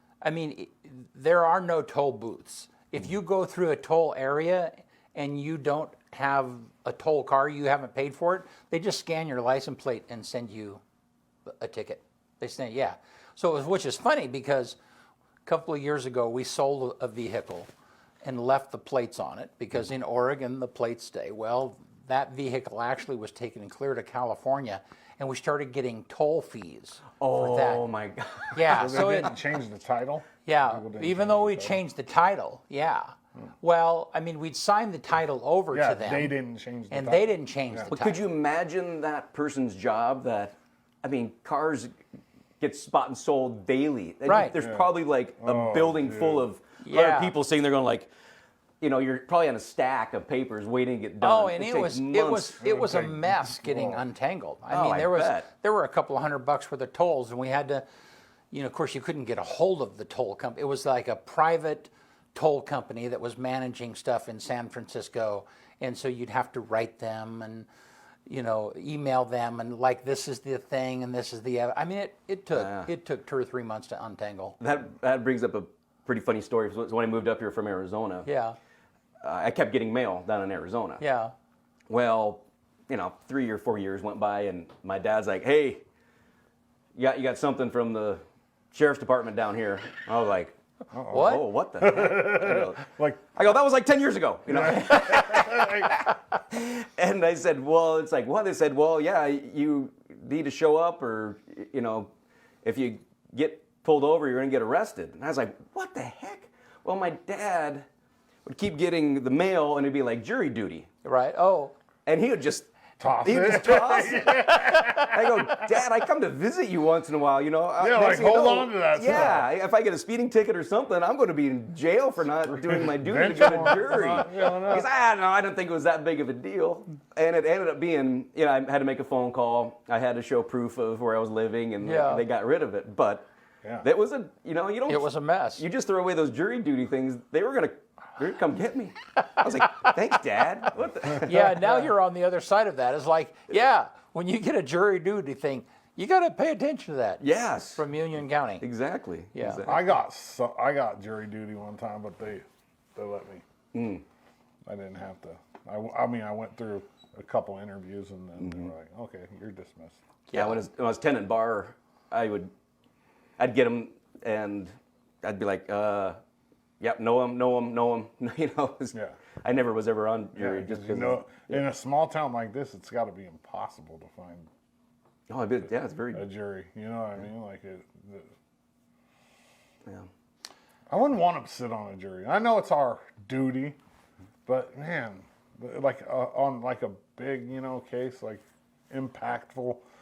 I mean, i- there are no toll booths. If you go through a toll area and you don't have a toll car, you haven't paid for it, they just scan your license plate and send you a ticket. They say, yeah. So, it was, which is funny because a couple of years ago, we sold a vehicle and left the plates on it Mm-hmm. because in Oregon, the plates stay. Well, that vehicle actually was taken and cleared to California, and we started getting toll fees for Oh that. my god! Yeah, They so it, didn't change the title. yeah, People even didn't change though the we title. changed the title, yeah. Well, I mean, we'd signed the title over Hmm. yeah, to them, they didn't change the and title. they didn't change the But title. could you imagine that person's job? That I mean, cars get spot and sold daily. And Right. There's probably like a building full of Yeah. other people sitting there going like, you know, you're probably on a stack of papers waiting to get done. Oh, and It it, takes was it months. was it was a take- mess getting untangled. I Oh, mean, I there was bet. there were a couple of hundred bucks worth of tolls, and we had to, you know, of course, you couldn't get a hold of the toll company. It was like a private toll company that was managing stuff in San Francisco, and so you'd have to write them and, you know, email them and like this is the thing and this is the. ev-" I mean, it it took it took two or three months to untangle. that that brings up a pretty funny story. So when I moved up here from Arizona, Yeah, uh, I kept getting mail down in Arizona. yeah. Well, you know, three or four years went by, and my dad's like, "Hey, you got you got something from the sheriff's department down here." I was like, What? "Oh, what the?" Heck? I, go, Like, I go, "That was like ten years ago," you know. and I said, "Well, it's like what?" They said, "Well, yeah, you need to show up, or you know, if you get pulled over, you're gonna get arrested." And I was like, "What the heck?" Well, my dad would keep getting the mail, and it'd be like jury duty Right. Oh, and he would just Toss He would it. just toss it. I go, Dad, I come to visit you once in a while, you know. Uh, Yeah, next like, thing you hold know, on to that Yeah, if I get a speeding ticket or something, I'm going to be in jail for not doing my duty to get a Vengeful. jury. Because I don't know, I didn't think it was that big of a deal, and it ended up being, you know, I had to make a phone call. I had to show proof of where I was living, and Yeah. they got rid of it. But Yeah. that was a, you know, you don't. it was a mess. You just throw away those jury duty things. They were going to. They're gonna come get me. I was like, "Thanks, Dad." What the? yeah, now you're on the other side of that. It's like, yeah, when you get a jury duty thing, you got to pay attention to that. Yes. From Union County. Exactly. Yeah. Exactly. I got so, I got jury duty one time, but they they let me. Mm. I didn't have to. I, w- I mean, I went through a couple interviews, and then they were like, "Okay, you're dismissed." Yeah, when I, was, when I was tenant bar, I would, I'd get them and I'd be like, uh, yep, know him, know him, know him. You know, it's- Yeah. I never was ever on jury Yeah, just 'cause you because. know, in a small town like this, it's got to be impossible to find oh, I bet, yeah, it's very. a jury. You know what I mean? Like, it, the, yeah. I wouldn't want to sit on a jury. I know it's our duty, but man, like uh, on like a big, you know, case like impactful.